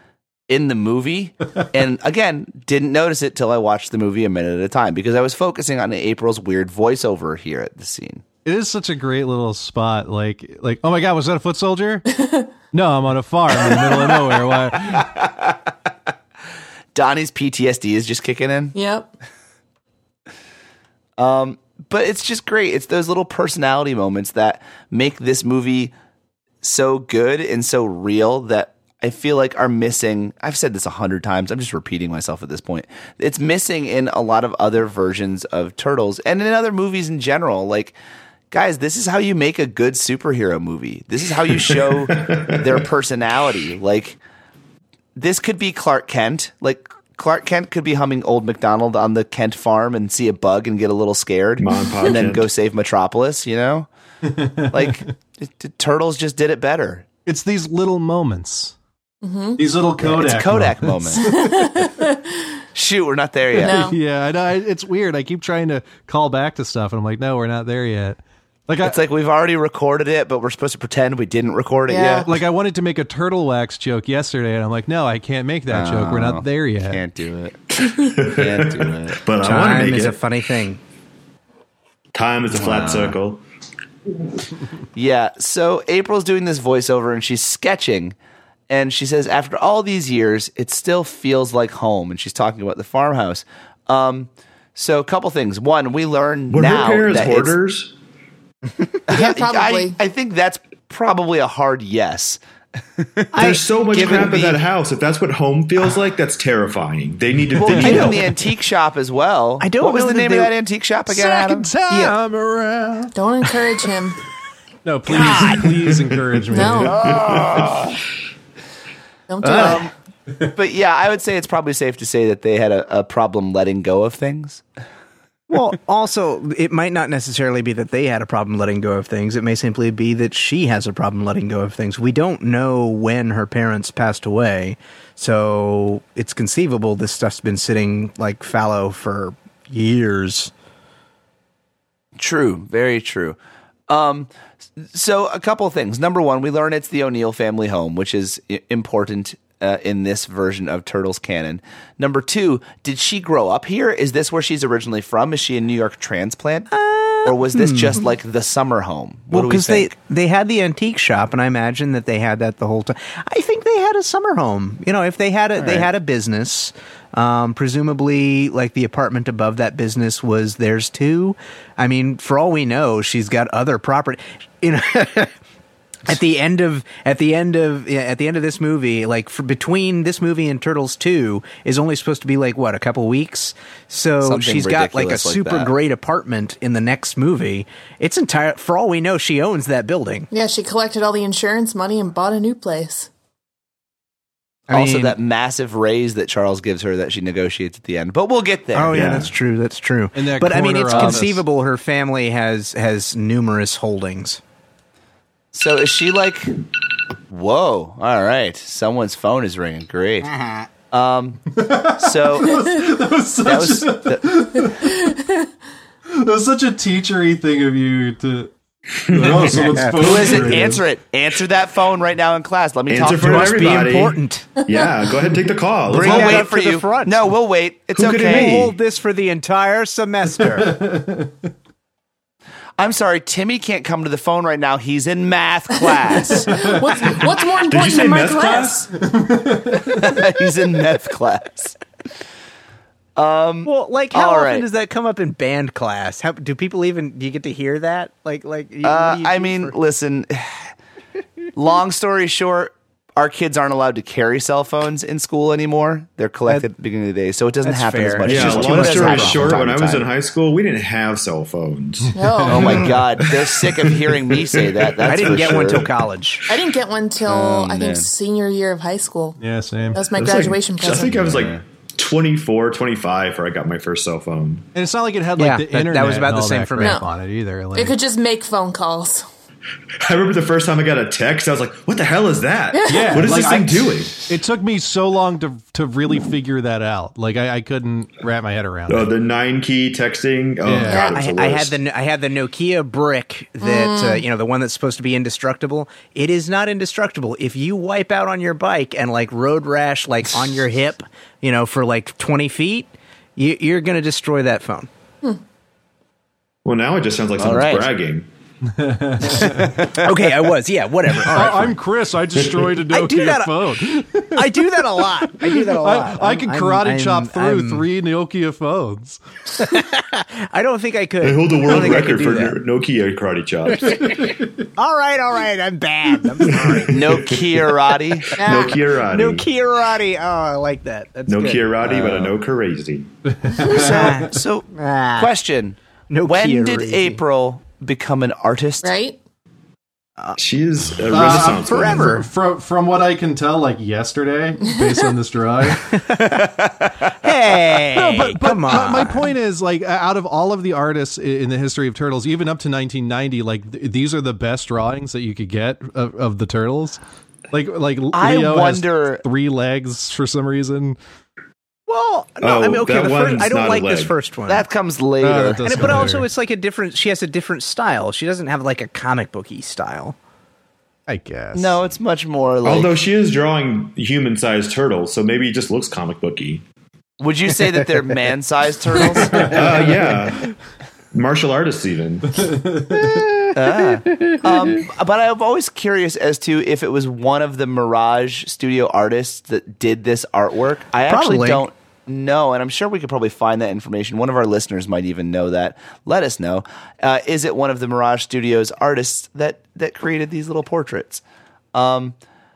in the movie. and again, didn't notice it till I watched the movie a minute at a time because I was focusing on April's weird voiceover here at the scene. It is such a great little spot. Like, like, oh my god, was that a foot soldier? no, I'm on a farm in the middle of nowhere. Why? Donnie's PTSD is just kicking in. Yep. but it's just great. It's those little personality moments that make this movie so good and so real that I feel like are missing. I've said this a hundred times. I'm just repeating myself at this point. It's missing in a lot of other versions of Turtles and in other movies in general. Like, guys, this is how you make a good superhero movie. This is how you show their personality. Like, this could be Clark Kent. Like Clark Kent could be humming Old MacDonald on the Kent farm and see a bug and get a little scared Mom and Pop and then Kent. go save Metropolis, you know? like it, the Turtles just did it better. It's these little moments. Mm-hmm. These little Kodak. it's Kodak moment. Shoot, we're not there yet. No. yeah, I know. I- It's weird. I keep trying to call back to stuff, and I'm like, no, we're not there yet. Like, I, It's like we've already recorded it, but we're supposed to pretend we didn't record it Yeah. yet. like I wanted to make a turtle wax joke yesterday, and I'm like, no, I can't make that joke. We're Oh, not there yet. Can't do it. Can't do it. but I want to time make is it. a funny thing. Time is a flat circle. Yeah. So April's doing this voiceover and she's sketching. And she says, after all these years, it still feels like home. And she's talking about the farmhouse. Um, so, a couple things. One, we learn Were now her parents that it's- hoarders? Yeah, I, probably. I think that's probably a hard yes. There's so much given crap in the- that house. If that's what home feels like, that's terrifying. They need to. Well, they need even help. the antique shop as well. I don't What was know the that name they- of that antique shop again? Adam? Second time around. Don't encourage him. No, please, please encourage me. No. Don't do it. But yeah, I would say it's probably safe to say that they had a, a problem letting go of things. Well, also, it might not necessarily be that they had a problem letting go of things. It may simply be that she has a problem letting go of things. We don't know when her parents passed away, so it's conceivable this stuff's been sitting like fallow for years. True, very true. Um, s- so a couple things. Number one, we learn it's the O'Neill family home, which is i- important uh, in this version of Turtles canon. Number two, did she grow up here? Is this where she's originally from? Is she a New York transplant, or was this just like the summer home? What Well, do we because they think? they had the antique shop, and I imagine that they had that the whole time. I think they had a summer home. You know, if they had a they right. had a business, um, presumably like the apartment above that business was theirs too. I mean, for all we know, she's got other property. You know. At the end of at the end of yeah, at the end of this movie, like for, between this movie and Turtles Two, is only supposed to be like what a couple weeks. So Something she's got like a ridiculous like super that. great apartment in the next movie. It's entire for all we know she owns that building. Yeah, she collected all the insurance money and bought a new place. I also, mean- that massive raise that Charles gives her that she negotiates at the end. But we'll get there. Oh yeah, Yeah. that's true. That's true. In that but I mean, corner it's office. conceivable her family has has numerous holdings. So is she like? Whoa! All right, someone's phone is ringing. Great. Um. So that was. that- That was such a teachery thing of you to. Oh, someone's phone who is it? Answer it. Answer that phone right now in class. Let me Answer talk for to her. every- Everybody. Be important. Yeah, go ahead and take the call. Let's We'll that all- wait up for to the you. front. No, we'll wait. It's Who could it okay. be? Hold this for the entire semester. I'm sorry, Timmy can't come to the phone right now. He's in math class. What's, what's more important say than my meth class? He's in math class. well, like how All often right. does that come up in band class? How do people even do you get to hear that? Like like you- what Uh, do you I do mean, for- listen. Long story short, our kids aren't allowed to carry cell phones in school anymore. They're collected at the beginning of the day, so it doesn't That's happen as fair. much. Yeah, It's just too long much to story happen from short, time when to I was time. in high school, we didn't have cell phones. Oh No, my god, they're sick of hearing me say that. That's I didn't for get one sure. till college. I didn't get one till I think man. senior year of high school. Yeah, same. That was my It's like- graduation I think present. I was like 24, 25 where I got my first cell phone. And it's not like it had like Yeah, the that- that internet. was about and the all same that for me. crap No. on it either. Like, It could just make phone calls. I remember the first time I got a text, I was like, what the hell is that? Yeah, what is like, this thing I- doing? it took me so long to to really figure that out. Like I, I couldn't wrap my head around Oh, it. the nine key texting. Oh, Yeah. God, it was I, the I had worst. the I had the Nokia brick that uh, you know the one that's supposed to be indestructible. It is not indestructible. If you wipe out on your bike and like road rash like on your hip, you know for like twenty feet, you, you're going to destroy that phone. Well, now it just sounds like someone's right. bragging. Okay, I was yeah whatever. All right, I, am Chris. I destroyed a I do Nokia that- phone. I do that a lot. I do that a lot. I, I can I'm- karate I'm- chop through I'm- three Nokia phones. I don't think I could. I hold the don't world think I could record for do that. no- Nokia karate chops. All right, all right. I'm bad. I'm sorry. No Kirati. Ah, Nokia Roddy. no Kirati. Oh, I like that. That's No good. Kirati, Uh, but a no crazy. so, so Ah. question. No when Kirati. did April become an artist? right? She is a uh, renaissance woman. Uh, forever. From from what I can tell, like yesterday, based on this drawing. Hey, but, but come my- on. My, point is, like, out of all of the artists i- in the history of turtles, even up to 1990, like th- these are the best drawings that you could get of, of the turtles. Like, like I Leo wonder- has three legs for some reason. Well, no, Oh, I mean, okay, that the first, one's I don't not a like this leg. first one. That comes later. Oh, Ah, that does And- go but later. also, it's like a different. She has a different style. She doesn't have like a comic booky style. I guess no, it's much more like. Although she is drawing human sized turtles, so maybe it just looks comic booky. would you say that they're man-sized turtles? Uh, yeah. Martial artists, even. Um, but I'm always curious as to if it was one of the Mirage Studio artists that did this artwork. I actually Probably. don't know, and I'm sure we could probably find that information. One of our listeners might even know that. Let us know. Uh, is it one of the Mirage Studios artists that that created these little portraits? Um,